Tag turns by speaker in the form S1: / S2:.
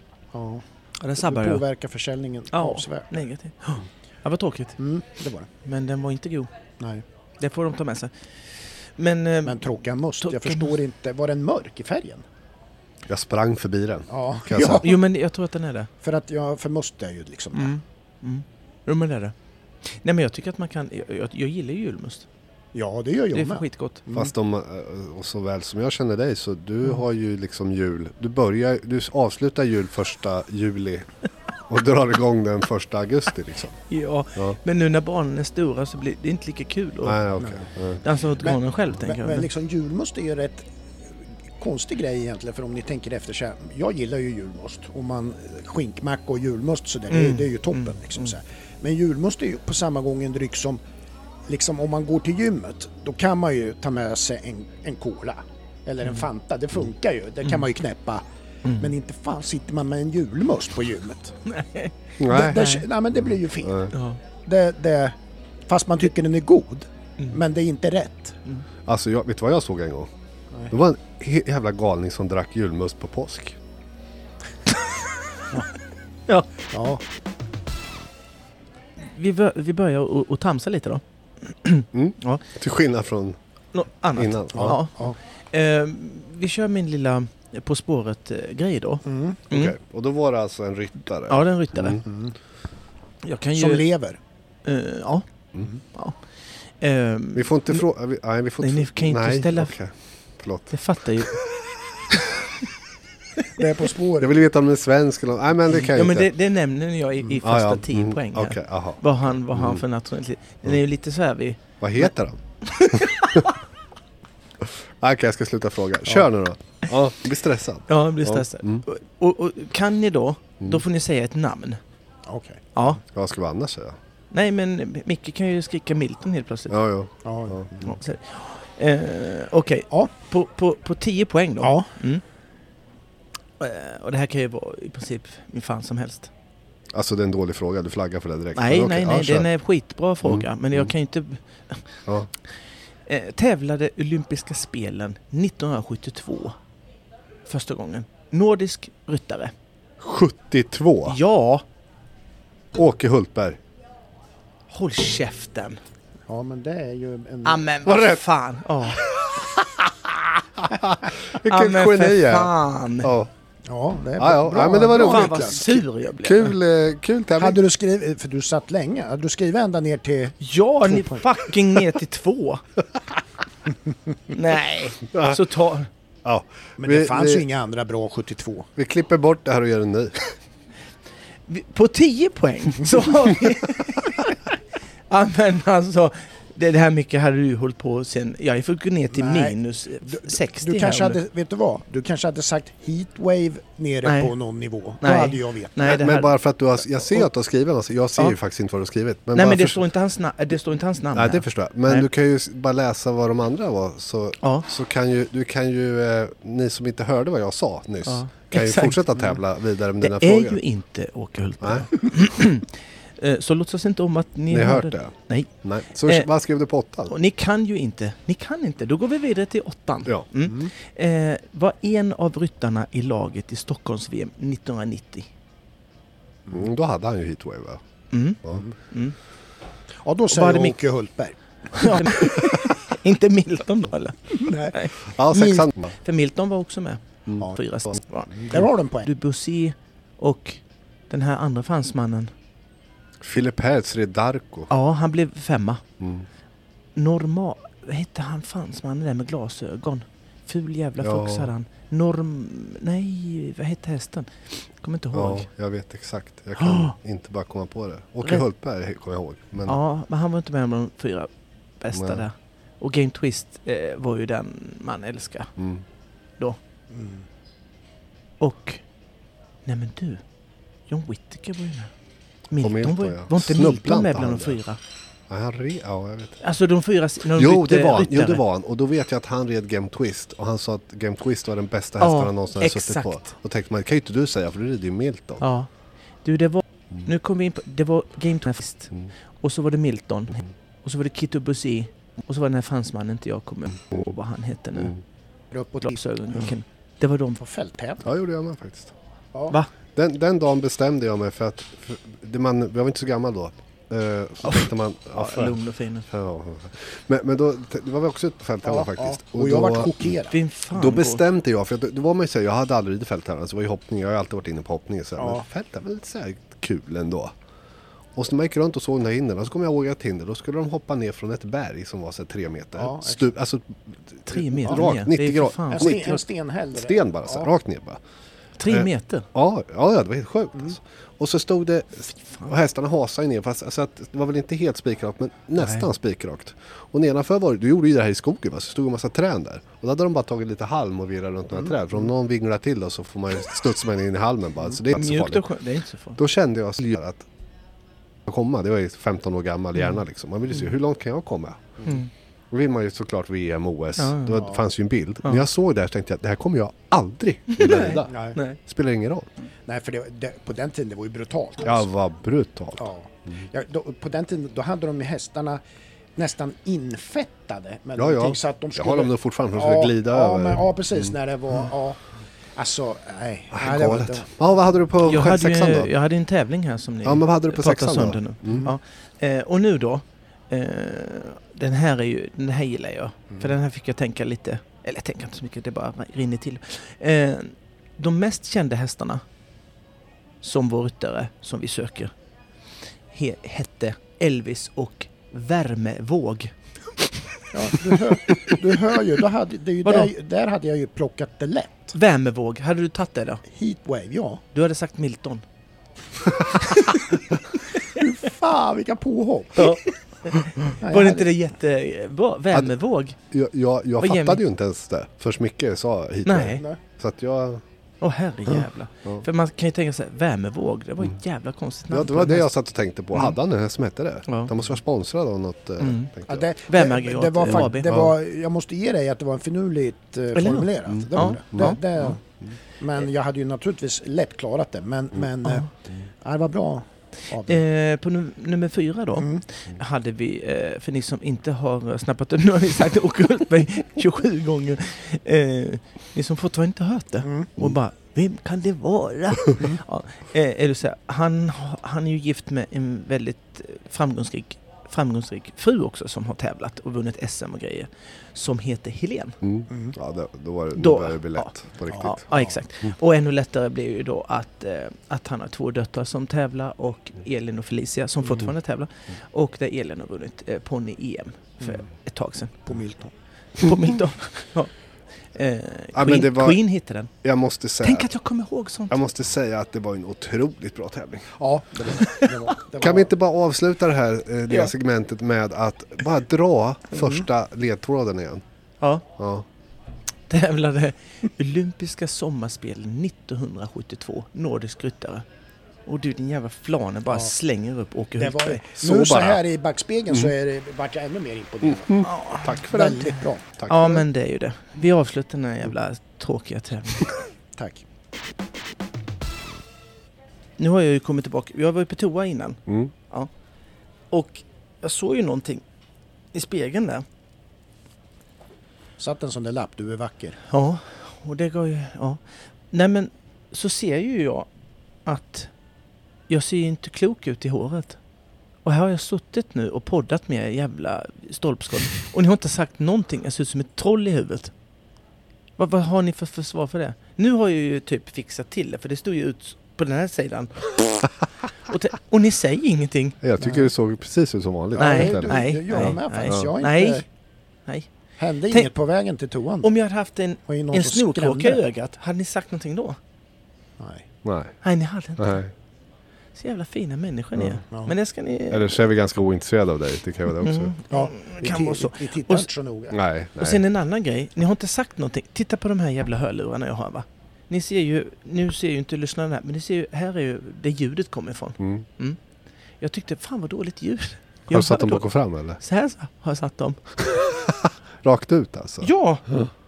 S1: ja,
S2: den
S1: du
S2: sabbade jag.
S1: påverkar försäljningen
S2: Ja.
S1: avsevärt.
S2: Negativt. Ja, vad tråkigt.
S1: Mm, det var det.
S2: Men den var inte god.
S1: Nej.
S2: Det får de ta med sig. Men... eh,
S1: Men tråkiga must, jag
S2: Tråkiga
S1: förstår inte. Var den mörk i färgen?
S3: Jag sprang förbi den.
S1: Ja,
S3: Kan jag
S1: ja.
S2: Jo, men jag tror att den är det.
S1: för att jag, för must är ju liksom...
S2: Mm. Mm. Jo, men det är det. Nej, men jag tycker att man kan... Jag, jag, jag gillar ju julmust.
S1: Ja, det gör
S2: Det är
S1: jag
S2: för
S1: med.
S2: skitgott.
S1: Mm.
S3: Fast om, eh, och så väl som jag känner dig så du
S2: Mm.
S3: har ju liksom jul. Du börjar, du avslutar jul första juli och drar igång den första augusti liksom.
S2: Ja,
S3: Ja.
S2: men nu när barnen är stora så blir det inte lika kul att
S3: Nej, okej. Nej.
S2: dansa Alltså åt
S1: Men-
S2: granen själv, tänker
S1: Men,
S2: jag.
S1: men liksom julmust är ju rätt konstig grej egentligen för om ni tänker efter så här, jag gillar ju julmust och man skinkmacka och julmust så där, det, är-
S2: Mm,
S1: det är ju toppen
S2: mm,
S1: liksom så här. Men julmust är ju på samma gång en dryck som liksom om man går till gymmet då kan man ju ta med sig en, en cola eller
S2: Mm.
S1: en Fanta, det funkar ju, det kan man ju knäppa. Men inte fan sitter man med en julmust på gymmet. Det,
S3: Nej.
S1: det, nej men det blir ju fel.
S3: Nej.
S2: Ja.
S1: Det, det, fast man tycker den är god.
S2: Mm.
S1: Men det är inte rätt.
S3: Alltså, jag, vet du vad jag såg en gång? Det var en he- jävla galning som drack julmust på påsk.
S2: Ja.
S1: Ja,
S2: Vi, bör, vi börjar och, och tamsa lite då.
S3: Till skillnad från
S2: Något annat.
S3: innan.
S2: Mm. Ja.
S1: ja.
S2: Eh, vi kör min lilla eh, På spåret-grej då.
S1: Mm.
S2: Mm.
S3: Okej. Och då var det alltså en ryttare.
S2: Ja, den ryttare.
S3: Mm.
S1: Mm.
S2: Jag kan ju...
S1: Som lever.
S2: eh, ja.
S3: Mm.
S2: ja. Eh,
S3: Vi får inte fråga... vi- Nej, vi får
S2: Nej,
S3: inte...
S2: ni kan ju inte
S3: nej,
S2: ställa-
S3: okej. Förlåt.
S2: det fattar ju.
S1: Det är På
S3: Jag
S1: spåret.
S3: ville veta om den är svensk eller... Nej, men det kan
S2: Ja,
S3: jag
S2: men
S3: inte.
S2: det, det nämner jag i, i
S3: Ah,
S2: första
S3: ja.
S2: 10
S3: Mm.
S2: poäng här.
S3: Okej, aha.
S2: Vad han, vad han
S3: Mm.
S2: för nationalitet. Den är ju lite så här vi...
S3: Vad heter han? Okej, jag ska sluta fråga. Kör nu då. Ja, jag blir stressad.
S2: Ja, jag blir
S3: Ja.
S2: stressad.
S3: Mm.
S2: Och, och, och kan ni då, då
S3: Mm.
S2: får ni säga ett namn.
S1: Okej.
S2: Ja.
S3: Vad ska vi annars säga?
S2: Nej, men Micke kan ju skrika Milton helt plötsligt.
S3: Ja, ja.
S1: Ja, ja.
S3: ja.
S2: Ja, så är det. Eh, Okej,
S1: Ja.
S2: på, på, på 10 poäng då.
S1: ja.
S2: Mm. Eh, och det här kan ju vara i princip min fan som helst.
S3: Alltså det är en dålig fråga, du flaggar för det direkt.
S2: Nej,
S3: Men okej,
S2: nej,
S3: ja,
S2: nej,
S3: kör.
S2: den är en skitbra fråga. Men jag
S3: mm.
S2: kan ju inte...
S3: Ja.
S2: Eh, tävlade olympiska spelen 1972. Första gången. Nordisk ryttare.
S3: 72!
S2: Ja!
S3: Åke Hultberg.
S2: Håll käften!
S1: Ja, men det är ju en...
S2: Ja men vad
S3: Var det Mm. rätt?
S2: fan! Ja. Ja
S3: Vilken
S2: men
S3: geni
S2: för
S3: jag är.
S2: fan!
S3: Ja.
S1: Ja, det är
S3: Ja, ja.
S1: bra.
S3: Ja, men det var
S1: bra,
S2: Fan vad
S1: Niklas.
S2: sur jag blev!
S3: Kul, eh, kul tävling.
S1: Hade du skrivit, för du satt länge, hade du skrivit ända ner till...
S2: Ja, ni
S1: poäng.
S2: fucking ner till två! Nej, så ta...
S3: Ja.
S1: Men det
S3: Vi-
S1: fanns
S3: vi-
S1: ju inga andra bra 72.
S3: Vi klipper bort det här och gör en ny.
S2: vi- På 10 poäng så har vi... ja men alltså, det det här mycket hade du hållit på sen... Ja, jag fick gå ner till
S1: Nej.
S2: minus eh, 60
S1: Du kanske
S2: här om
S1: hade, vet du vad? Du kanske hade sagt heatwave nere
S2: Nej.
S1: på någon nivå. Då
S2: Nej.
S1: hade jag vetat.
S2: Nej, det här...
S3: Men bara för att du har, jag ser att du har skrivit den, alltså, jag ser
S2: Ja.
S3: ju faktiskt inte vad du har skrivit. Men
S2: Nej
S3: bara
S2: men det
S3: för-
S2: står inte hans, na... det står inte hans namn
S3: Nej,
S2: här.
S3: det förstår jag. Men
S2: Nej.
S3: du kan ju s- bara läsa vad de andra var. Så,
S2: Ja.
S3: så kan ju, du kan ju, eh, ni som inte hörde vad jag sa nyss,
S2: Ja.
S3: kan
S2: Exakt. Mm.
S3: ju fortsätta tävla vidare med
S2: Det
S3: dina
S2: är
S3: frågor.
S2: ju inte Åke Hultberg.
S3: Nej,
S2: Eh, Så låtsas inte om att ni,
S3: ni har hört
S2: hörde-
S3: det.
S2: Nej.
S3: Nej. Så
S2: Eh.
S3: vad skrev du på åttan?
S2: Och ni kan ju inte. Ni kan inte. Då går vi vidare till åttan.
S3: Ja.
S2: Mm. Eh, var en av ryttarna i laget i Stockholms-VM 1990.
S3: Mm, då hade han ju heatwave va?
S2: Mm.
S3: Ja.
S2: Mm.
S1: Ja, då
S2: vad
S1: säger
S2: hade
S1: jag
S2: min-
S1: Micke Hultberg.
S2: Ja. inte Milton då eller?
S1: Nej.
S3: Ja,
S1: Minst-
S3: sexan. Mm.
S2: För Milton var också med.
S1: Ja.
S2: Fyra stycken. Ja.
S1: Där har du en poäng.
S2: Du Bussi och den här andra fransmannen.
S3: Philip Herzri Darko.
S2: Ja, han blev femma.
S3: Mm.
S2: Normal... Vad hette han fransmannen där med glasögon? Ful jävla
S3: Ja.
S2: fux hade han. Norm... Nej, vad hette hästen? Kommer inte ihåg.
S3: Ja, jag vet exakt. Jag kan
S2: Ah.
S3: inte bara komma på det. Åke
S2: Rätt.
S3: Hultberg kommer jag ihåg. Men
S2: Ja, men han var inte med om de fyra bästa
S3: Nej.
S2: där. Och Game Twist eh, var ju den man älskar.
S3: mm,
S1: Mm.
S2: Och... Nej men du. John Whittaker var ju med.
S3: Och
S2: Milton,
S3: Milton,
S2: var, ju-
S3: ja.
S2: var inte
S3: Snubblade
S2: Milton med
S3: inte
S2: bland de
S3: han där?
S2: fyra?
S3: ja, han re... ja, jag vet.
S2: Alltså de fyra... s- När de
S3: Jo
S2: bytte
S3: det, var, han. jo,
S2: ryttare.
S3: det var han. Och då vet jag att han red Game Twist. Och han sa att Game Twist var den bästa hästen
S2: Ja,
S3: han någonsin hade suttit
S2: exakt.
S3: på. Då tänkte man, det kan ju inte du säga för du rider ju Milton.
S2: Ja. Du, det var...
S3: Mm.
S2: Nu kom vi in på... Det var Game Twist.
S3: Mm.
S2: Och så var det Milton.
S3: Mm.
S2: Och så var det Kitty Bussi. Och så var det den här fransmannen inte jag kommer ihåg vad han hette nu.
S3: Mm.
S1: Uppåt i-
S2: Glasögon. Det var de.
S1: på fälttävlan.
S3: Ja, gjorde jag med faktiskt.
S1: Ja.
S2: Va?
S3: Den, den dagen bestämde jag mig för att, för, det man, jag var inte så gammal då. Eh, så tänkte man, ja, för,
S2: Lugn och fin.
S3: Ja. Men, men då, det var vi också ute på fälttävlan
S1: Ja,
S3: faktiskt.
S1: ja. Och jag
S3: då,
S1: vart chockerad.
S2: Vem fan
S3: Då
S2: går-
S3: bestämde jag, för att, då var man ju såhär, jag hade aldrig ridit fälttävlan, så det var ju hoppning, jag har ju alltid varit inne på hoppning. Så här,
S1: Ja.
S3: Men fälttävlan är lite såhär kul ändå. Och så när man gick runt och såg de där hindren, och så kom jag ihåg ett hinder, då skulle de hoppa ner från ett berg som var såhär tre meter.
S1: Ja, exakt.
S3: Stup, alltså
S2: Tre meter
S3: rakt,
S2: ner.
S3: 90
S2: Det är för
S3: grader.
S2: fan-
S1: En
S2: Ja,
S1: sten,
S2: 90.
S1: en stenhäll.
S3: Sten bara såhär,
S1: Ja.
S3: rakt ner bara.
S2: Tre
S3: Eh,
S2: meter?
S3: Ja, ja, ja, det var helt sjukt
S2: Mm.
S3: alltså. Och så stod det, och hästarna hasade ju ner, fast alltså, att, det var väl inte helt spikrakt, men nästan
S2: Nej.
S3: spikrakt. Och nedanför var det, du gjorde ju det här i skogen va, så stod en massa träd där. Och då hade de bara tagit lite halm och virrat runt några
S2: Mm.
S3: träd, för om någon vinglar till då så får man ju studsa man in i halmen bara, så det är inte så
S2: Mjukt och
S3: farligt.
S2: skönt. Det är inte så farligt.
S3: Då kände jag så här att komma, det var ju 15 år gammal hjärna liksom. Man ville se, hur långt kan jag komma?
S2: Mm.
S3: Då vill man ju såklart VM, OS,
S2: Ja, ja.
S3: då fanns ju en bild.
S2: Ja.
S3: När jag såg det här så tänkte jag, det här kommer jag aldrig vilja rida.
S1: Nej.
S2: Nej.
S3: Spelar ingen roll.
S1: Nej, för det, det, på den tiden det var ju brutalt.
S3: Ja, vad brutalt.
S1: Ja. Ja, då, på den tiden då hade de ju hästarna nästan infettade med
S3: Ja, ja.
S1: någonting så att de skulle...
S3: Jag har dem nog fortfarande för att de ska glida
S1: ja,
S3: över. Mm.
S1: Men, ja, precis. När det var... Ja. Alltså, nej. nej, det var
S3: Galet.
S1: inte-
S3: Ja, vad hade du på
S2: Jag hade,
S3: sexan då?
S2: ju, jag hade en tävling här som ni
S3: Ja, men vad hade du på
S2: pratar
S3: sexan då?
S2: sönder nu. Ja. Eh, och nu då. Eh, den här är ju, den här gillar jag.
S1: Mm.
S2: För
S3: Mm.
S2: den här fick jag tänka lite. Eller jag tänker inte så mycket, det bara rinner till. Eh, de mest kända hästarna som vår ryttare som vi söker he, hette Elvis och Värmevåg.
S1: Ja, du, hör, du hör ju, då hade, det är ju
S2: Vadå?
S1: där, där hade jag ju plockat det lätt.
S2: Värmevåg, hade du tagit det då?
S1: Heatwave, ja.
S2: Du hade sagt Milton.
S1: Fan vilka påhopp! Nej,
S2: Var det
S1: jag
S2: inte det jättebra? Värmevåg?
S3: Jag, jag, jag
S2: Vad
S3: fattade
S2: Jimmy?
S3: ju inte ens det förrän Micke sa hit.
S1: hade-
S2: Nej.
S1: Nej.
S3: Så att jag,
S2: Åh herrejävlar.
S3: Ja. Mm.
S2: För man kan ju tänka sig, Värmevåg, det var ett jävla konstigt namn.
S3: ja, det var det jag satt och tänkte på. Hade han en häst som hette det?
S2: Mm. Ja.
S3: Han måste vara sponsrad av något. eh,
S2: Mm.
S3: tänkte
S1: Ja,
S3: jag.
S1: det,
S2: Vämaggregat,
S1: det var
S2: eh,
S1: fakt-
S2: AB.
S1: det var, jag måste ge dig att det var en finurligt eh,
S2: Eller hur?
S1: formulerat. Det
S2: Ja,
S1: var det.
S2: ja, Mm.
S1: Det, det, Men jag hade ju naturligtvis lätt klarat det. Men, men eh, ja, det var bra av dig.
S2: Eh, på num- nummer fyra då
S1: Mm.
S2: hade vi, eh, för ni som inte har eh, snappat upp, nu har vi sagt ockult mig 27 gånger. Eh, ni som fortfarande inte hört det.
S1: Mm.
S2: Och bara, vem kan det vara?
S3: Mm.
S2: ja, eh, är det så här, han, har- han är ju gift med en väldigt eh, framgångsrik, framgångsrik fru också som har tävlat och vunnit SM och grejer. Som heter Helen.
S3: Mm.
S1: Mm.
S3: Ja, det, då var det, då,
S2: Då-
S3: började det bli lätt på riktigt. Mm.
S2: Ja, ja, exakt. Och ännu lättare blir ju då att, eh, att han har två döttrar som tävlar och
S3: Mm.
S2: Elin och Felicia som fortfarande tävlar. Och där Elin har vunnit eh, ponny-EM för
S3: Mm.
S2: ett tag sedan.
S1: På Milton.
S2: På Milton. ja. eh,
S3: men
S2: Queen,
S3: det var-
S2: Queen hittade den.
S3: Jag måste säga...
S2: Tänk att jag kommer ihåg sånt.
S3: Jag måste säga att det var en otroligt bra tävling.
S1: Ja, det var, det var, det var,
S3: Kan vi inte bara avsluta det här eh, det här
S2: Ja.
S3: segmentet med att bara
S2: Mm.
S3: dra första ledtråden igen?
S2: Ja,
S3: Ja.
S2: tävlade olympiska sommarspel 1972, nordisk ryttare. Och du din jävla flane bara slänger upp Åke
S1: det var,
S2: Hultberg.
S3: Så
S1: nu så
S3: bara.
S1: här i backspegeln
S2: Mm.
S1: så är det, vart jag ännu mer imponerad.
S3: Mm. Tack för den.
S1: Väldigt bra.
S3: Tack
S2: Ja
S3: för den.
S2: men det är ju det. Vi avslutar den här jävla tråkiga tävlingen.
S1: Tack.
S2: Nu har jag ju kommit tillbaka. Jag var ju på toa innan.
S3: Mm.
S2: Ja. Och jag såg ju någonting i spegeln där.
S1: Satt en sån där lapp, du är vacker.
S2: Ja, och det går ju... Ja. Nej men, så ser ju jag att jag ser ju inte klok ut i håret. Och här har jag suttit nu och poddat med er jävla stolpskott. Och ni har inte sagt någonting. Jag ser ut som ett troll i huvudet. Vad, vad har ni för försvar för det? Nu har jag ju typ fixat till det, för det stod ju ut på den här sidan. Och, te- och ni säger ingenting.
S3: Jag tycker det såg precis ut som vanligt.
S2: Nej,
S3: Helt ärligt.
S2: nej,
S1: Jag
S2: nej,
S1: med
S2: nej,
S1: faktiskt. Jag har
S2: nej,
S1: inte-
S2: nej.
S1: Hände
S2: Tänk-
S1: inget på vägen till toan?
S2: Om jag hade haft en,
S1: Var det någon
S2: en
S1: som skrämde
S2: snorkråka i
S1: dig?
S2: ögat, hade ni sagt någonting då?
S1: Nej.
S3: nej.
S2: Nej, ni hade inte.
S3: nej.
S2: Så jävla fina människor ni är.
S1: Ja.
S2: Men det ska ni...
S3: Eller så är vi ganska ointresserade av dig, det kan jag väl också.
S1: Ja,
S2: Det
S1: vi,
S2: kan
S1: ti-
S2: vara så. Mm.
S1: vi
S2: Och
S1: tittar
S2: s-
S1: inte så noga.
S3: Nej, nej.
S2: Mm. Och sen en annan grej. Ni har inte sagt någonting. Titta på de här jävla hörlurarna jag har va. Ni ser ju, nu ser ju inte lyssnarna här, men ni ser ju, här är ju det ljudet kommer ifrån.
S3: Mm.
S2: Jag tyckte, fan vad dåligt ljud.
S3: Har du satt dem
S2: hör
S3: bak och fram eller?
S2: då- Så här så har jag satt dem.
S3: Rakt ut alltså?
S2: Ja!